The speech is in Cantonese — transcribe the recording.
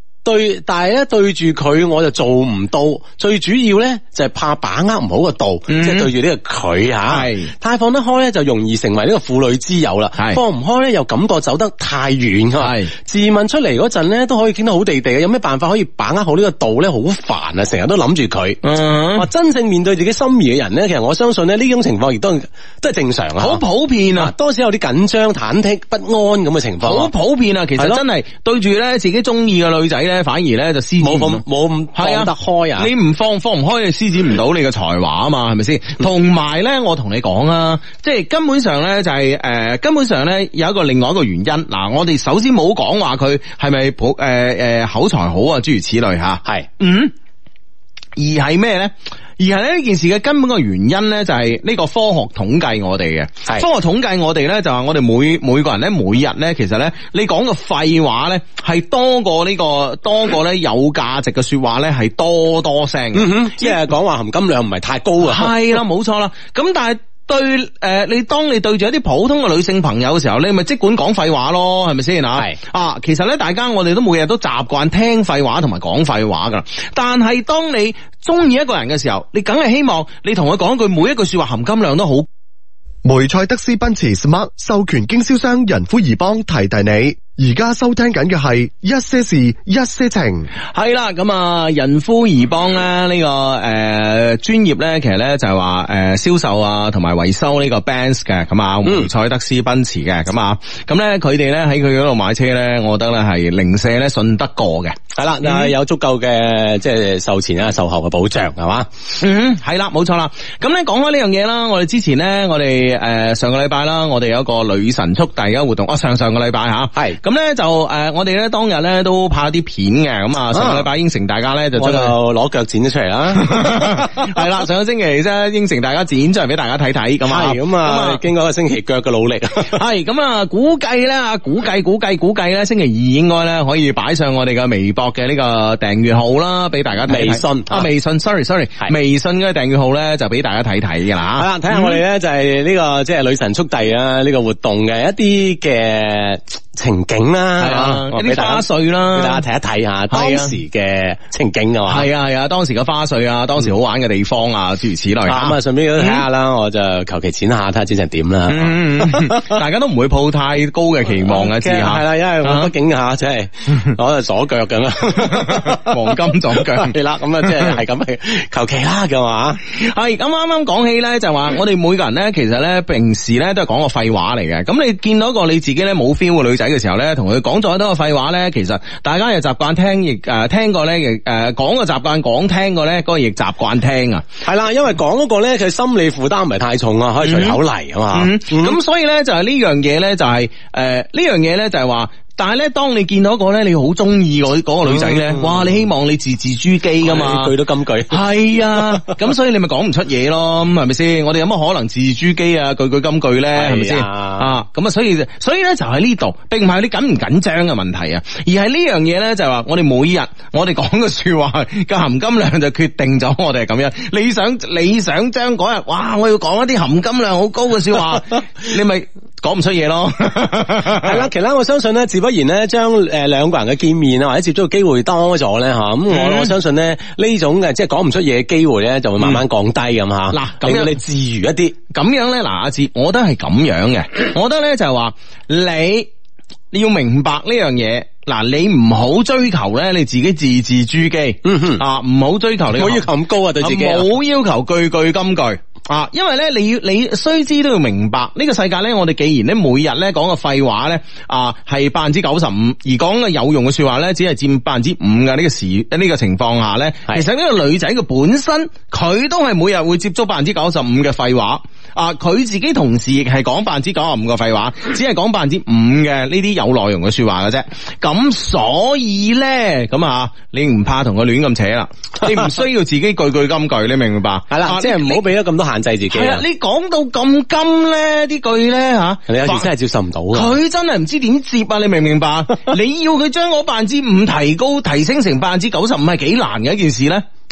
對，但係咧對住佢我就做唔到，最主要咧就係怕把握唔好個度，嗯即係對住呢個佢吓係，太放得開咧就容易成為呢個婦女之友啦，係放唔開咧又感覺走得太遠㗎嘛係自問出嚟嗰陣咧都可以傾得好地地嘅，有咩辦法可以把握好呢個度咧？好煩啊，成日都諗住佢，嗯話真正面對自己心儀嘅人咧，其實我相信咧呢種情況亦都都係正常啊。好普遍啊啊，！多少有啲緊張、忐忑、不安咁嘅情況好啊。普遍啊！其係實咯真係對住咧自己中意嘅女仔咧，反而咧就施展冇唔咁到冇咁係放得開啊！嗯你唔放放唔開，你施展唔到你嘅才華啊嘛，係咪先？同埋咧，我同你講啊，即係根本上咧就係、呃根本上咧有一個另外一個原因。嗱，我哋首先冇講話佢係咪普誒誒口才好啊，諸如此類嚇。係嗯，而係咩咧？而係咧呢件事嘅根本嘅原因咧，就係呢個科學統計我哋嘅。係科學統計我哋咧，就話我哋每每個人咧，每日咧，其實咧，你講嘅廢話咧，係多過呢、個多過咧有價值嘅说話咧，係多多聲嘅。嗯哼，即係講話含金量唔係太高啊。系啦，冇錯啦。咁但係對诶、呃你當你對住一啲普通嘅女性朋友嘅時候，你咪即管講廢話咯，係咪先啊係？啊，其實咧，大家我哋都每日都習慣聽廢話同埋講廢話噶啦。但係當你中意一個人嘅時候，你梗係希望你同佢講句每一句说話含金量都好梅赛德斯奔驰 Smart 授权经销商仁孚怡邦提提你，而家收听紧嘅系一些事一些情。系啦，咁啊，人夫怡邦咧呢、個个诶专、業业咧，其實咧就係話诶销售啊，同埋維修呢個 Benz 嘅，咁啊梅賽德斯奔馳嘅，咁啊，咁咧佢哋咧喺佢嗰度買車咧，我覺得咧係零舍咧信得過嘅。係啦，但係有足夠嘅即係售前啊、售後嘅保障係嘛？嗯，系啦，冇錯啦。咁咧講開呢樣嘢啦，我哋之前咧，我哋诶、呃上個禮拜啦，我哋有一個女神速遞嘅活動，啊上上個禮拜吓，係咁咧就诶、呃我哋咧當日咧都拍咗啲片嘅，咁啊上個禮拜應承大家咧就我將就佢攞腳剪咗出嚟 啦。 系啦，上個星期啫，應承大家剪出嚟俾大家睇睇咁啊，係咁啊，經過一個星期腳嘅努力，系咁啊，估計咧，估計估計估計咧，星期二應該咧可以擺上我哋嘅微博嘅呢個訂閱號啦，俾大家睇睇微信啊，微信，sorry sorry，係微信嘅訂閱號咧就俾大家睇睇噶係啦，啊啦，睇下我哋咧就係呢個即係女神速遞啊呢個活動嘅一啲嘅情景啦，係啊係嘛一啲花絮啦俾大家睇一睇下當時嘅情景啊嘛。系啊系啊，當時嘅花絮啊，當時好玩嘅地方啊，諸如此類咁嗯啊，啊。順便都睇下啦，我就求其剪下，睇下剪成點啦。嗯， 大家都唔會抱太高嘅期望啊，知係下啦，因為我畢竟 吓，即係我就左腳咁啦，黃金左腳係啦，咁啊，即係係咁係求其啦咁啊，係咁啱啱講起咧，就話我哋每個人咧，其實咧平時咧都係講個廢話嚟嘅。咁你見到一個你自己咧冇 feel 嘅女仔嘅時候咧，同佢講咗多個廢話咧，其實大家又習慣聽，亦誒聽過咧，亦誒講個習慣講聽過咧，嗰個亦習慣聽啊。 係啦，因為講嗰個咧，佢心理負擔唔係太重啊，可以隨口嚟啊嘛嗯，。咁所以咧就係呢樣嘢咧就係誒呢樣嘢咧就係話。但係咧，當你見到一個咧，你好中意嗰嗰個女仔咧，哇！你希望你字字珠璣噶嘛，句都金句。係 啊，咁所以你咪講唔出嘢咯，咁係咪先？我哋有乜可能字珠機啊，句句金句咧，係咪先？係啊啊，咁啊，所以所以咧就喺呢度，並唔係你緊唔緊張嘅問題啊，而係呢樣嘢咧就係話我哋每日我哋講嘅说話嘅含金量就決定咗我哋係咁樣。你想你想將嗰日，哇！我要講一啲含金量好高嘅说 話，你咪講唔出嘢咯。系啦，其啦，我相信咧，自不然咧，將诶两个人嘅見面啊，或者接觸嘅機會多咗咧吓，咁我我相信咧呢種嘅即係講唔出嘢嘅機會咧，就會慢慢降低咁吓。嗱咁樣令到你自如一啲，咁樣咧，嗱，阿志，我覺得係咁樣嘅，我覺得咧就係話你你要明白呢樣嘢，嗱，你唔好追求咧你自己字字珠璣，嗯哼啊，唔好追求你唔好要求咁高啊，對自己啊。冇要求句句金句。啊，因為咧，你要你須知都要明白呢、個世界咧，我哋既然咧每日咧講嘅廢話咧，啊係百分之九十五，而講嘅有用嘅说話咧，只係佔百分之五嘅呢個時呢、個情況下咧，係其實呢個女仔嘅本身佢都係每日會接觸百分之九十五嘅廢話，啊佢自己同時亦係講百分之九十五嘅廢 話，只係講百分之五嘅呢啲有內容嘅说話嘅啫。咁所以咧，咁啊，你唔怕同佢亂咁扯 啦，你唔需要自己句句金句，你明唔明白？系啦，啊即係唔好。俾咗咁多限制自己系啊啊，。你講到咁金咧，啲句咧吓，你有時真係接受唔到啊噶。佢真係唔知點接啊！你明唔明 白？你要佢將嗰百分之五提高提升成百分之九十五，係幾難嘅一件事咧？